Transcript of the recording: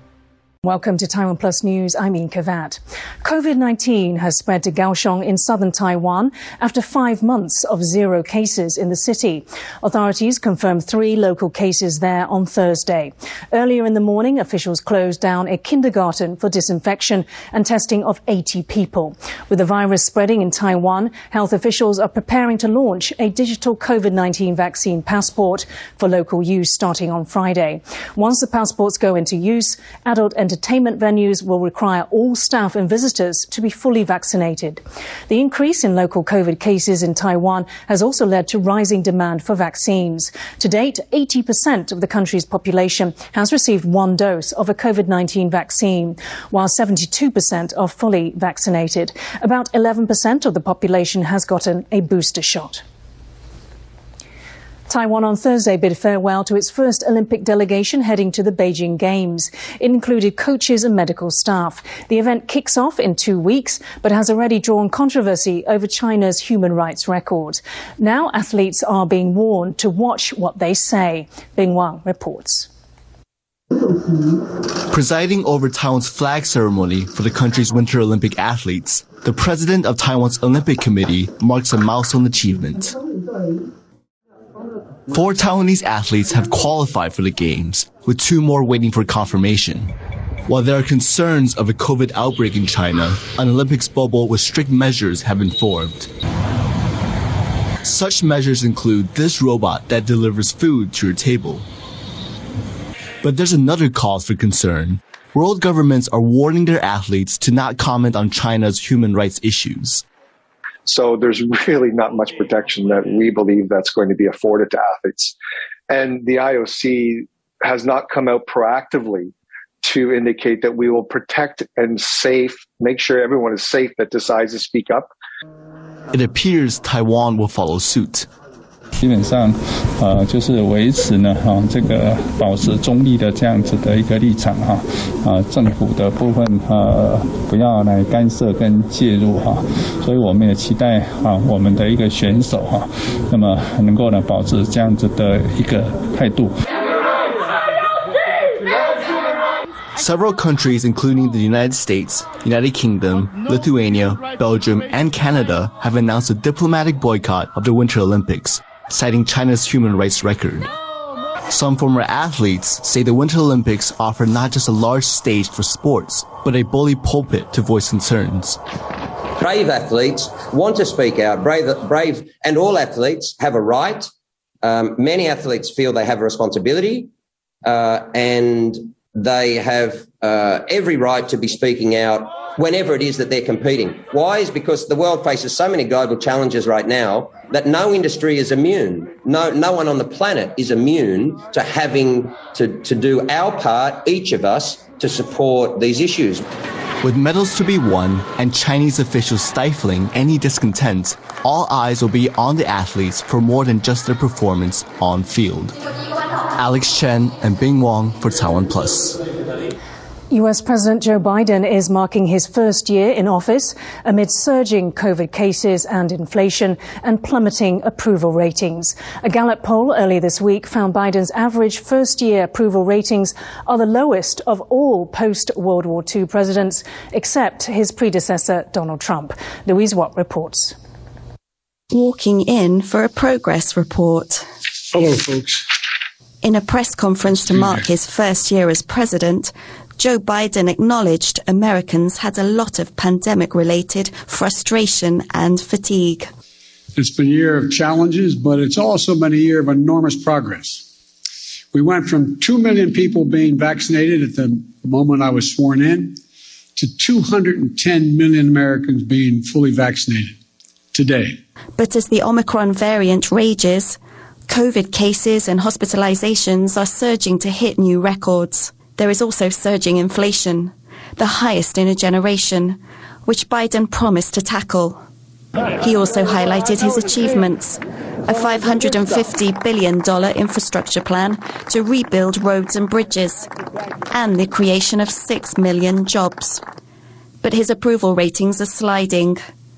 Welcome to Taiwan Plus News. I'm Yin Kavat. COVID-19 has spread to Kaohsiung in southern Taiwan after five months of zero cases in the city. Authorities confirmed three local cases there on Thursday. Earlier in the morning, officials closed down a kindergarten for disinfection and testing of 80 people. With the virus spreading in Taiwan, health officials are preparing to launch a digital COVID-19 vaccine passport for local use starting on Friday. Once the passports go into use, adult and entertainment venues will require all staff and visitors to be fully vaccinated. The increase in local COVID cases in Taiwan has also led to rising demand for vaccines. To date, 80% of the country's population has received one dose of a COVID-19 vaccine, while 72% are fully vaccinated. About 11% of the population has gotten a booster shot. Taiwan on Thursday bid farewell to its first Olympic delegation heading to the Beijing Games. It included coaches and medical staff. The event kicks off in two weeks, but has already drawn controversy over China's human rights record. Now athletes are being warned to watch what they say. Bing Wang reports. Presiding over Taiwan's flag ceremony for the country's Winter Olympic athletes, the president of Taiwan's Olympic Committee marks a milestone achievement. Four Taiwanese athletes have qualified for the Games, with two more waiting for confirmation. While there are concerns of a COVID outbreak in China, an Olympics bubble with strict measures have been formed. Such measures include this robot that delivers food to your table. But there's another cause for concern. World governments are warning their athletes to not comment on China's human rights issues. So there's really not much protection that we believe that's going to be afforded to athletes. And the IOC has not come out proactively to indicate that we will protect and safe, make sure everyone is safe that decides to speak up. It appears Taiwan will follow suit. 基本上，呃，就是维持呢，哈、这个保持中立的这样子的一个立场哈，啊、政府的部分呃不要来干涉跟介入哈，所以我们也期待啊我们的一个选手哈，那么能够呢保持这样子的一个态度。Several countries, including the United States, United Kingdom, Lithuania, Belgium, and Canada, have announced a diplomatic boycott of the Winter Olympics, citing China's human rights record. Some former athletes say the Winter Olympics offer not just a large stage for sports, but a bully pulpit to voice concerns. Brave athletes want to speak out. Brave, brave, and all athletes have a right. Um, many athletes feel they have a responsibility, uh, and they have uh, every right to be speaking out whenever it is that they're competing. Why? Is because the world faces so many global challenges right now that no industry is immune. No, no one on the planet is immune to having to, to do our part, each of us, to support these issues. With medals to be won and Chinese officials stifling any discontent, all eyes will be on the athletes for more than just their performance on field. Alex Chen and Bing Wong for Taiwan Plus. US President Joe Biden is marking his first year in office amid surging COVID cases and inflation and plummeting approval ratings. A Gallup poll earlier this week found Biden's average first year approval ratings are the lowest of all post World War II presidents, except his predecessor, Donald Trump. Louise Watt reports. Walking in for a progress report. Hello, folks. In a press conference to mark his first year as president, Joe Biden acknowledged Americans had a lot of pandemic related frustration and fatigue. It's been a year of challenges, but it's also been a year of enormous progress. We went from 2 million people being vaccinated at the moment I was sworn in to 210 million Americans being fully vaccinated today. But as the Omicron variant rages, COVID cases and hospitalizations are surging to hit new records. There is also surging inflation, the highest in a generation, which Biden promised to tackle. He also highlighted his achievements a $550 billion infrastructure plan to rebuild roads and bridges, and the creation of 6 million jobs. But his approval ratings are sliding.